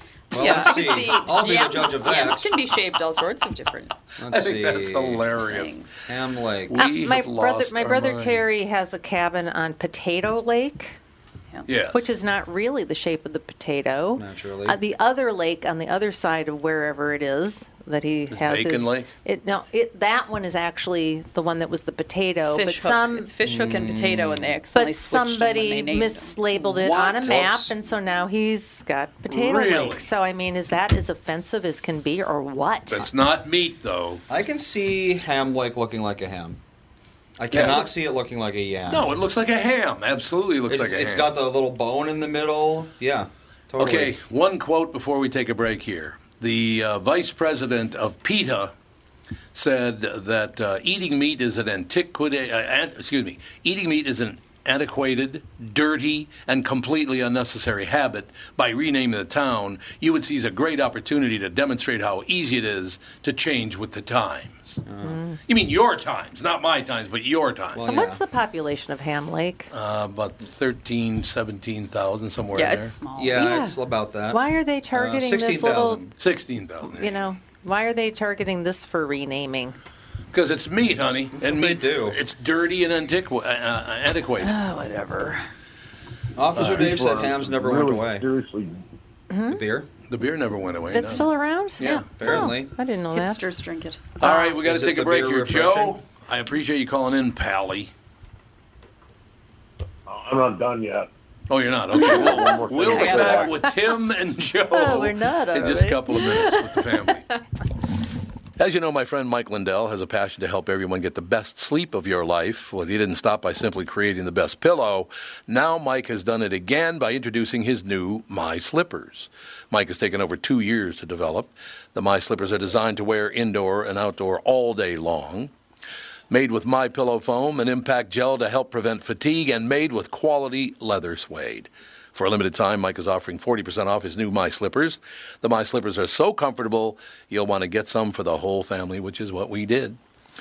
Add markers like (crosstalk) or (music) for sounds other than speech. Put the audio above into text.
Well, yeah, let's I see. can see. I'll be the yams, judge of that. Yams can be shaped all sorts of different Let's I think that's see. hilarious. things. Ham Lake. We Uh, my have brother, lost my our brother mind. Terry has a cabin on Potato Lake, Yes. Which is not really the shape of the potato. Naturally. Uh, the other lake on the other side of wherever it is that he has Bacon his, Lake? It, no, it, that one is actually the one that was the potato. Fish but hook. some It's fish hook and potato, Mm. and they accidentally But switched 'em when somebody they named 'em. mislabeled it What? on a map, Whoops. and so now he's got potato Really? lake. So I mean, is that as offensive as can be, or what? That's not meat, though. I can see ham like looking like a ham. I Yeah, it cannot looks- see it looking like a yam. No, it looks like a ham. Absolutely looks It's- like a It's ham. got the little bone in the middle. Yeah. Totally. Okay, one quote before we take a break here. The uh, vice president of PETA said that uh, eating meat is an antiquated, uh, an- excuse me, eating meat is an antiquated, dirty, and completely unnecessary habit. By renaming the town, you would seize a great opportunity to demonstrate how easy it is to change with the times. Uh-huh. You mean your times, not my times, but your times. And What's the population of Ham Lake? uh, about 13, 17,000, somewhere Yeah, in there. it's small. Yeah, Yeah. it's about that. Why are they Uh, targeting this 16,000. little- 16,000. You know, why are they targeting this for renaming? Because it's meat, honey. and meat, do. It's dirty and antiqu- uh, uh, antiquated. Ah, whatever. Officer Uh, Dave people said are hams never really Hmm? went away. Seriously. The beer? The beer never went away. It's still around? Yeah, apparently. Oh, I didn't know that. Hipsters drink it. All right, we got Is to it take a the break beer here. refreshing? Joe, I appreciate you calling in, Pally. I'm not done yet. Oh, you're not? Okay. We'll, more we'll be thing. back with Tim (laughs) and Joe Oh, (laughs) we're not, in are just a we? couple of minutes with the family. As you know, my friend Mike Lindell has a passion to help everyone get the best sleep of your life. Well, he didn't stop by simply creating the best pillow. Now, Mike has done it again by introducing his new My Slippers. Mike has taken over two years to develop. The My Slippers are designed to wear indoor and outdoor all day long. Made with My Pillow foam and impact gel to help prevent fatigue, and made with quality leather suede. For a limited time, Mike is offering 40% off his new My Slippers. The My Slippers are so comfortable, you'll want to get some for the whole family, which is what we did.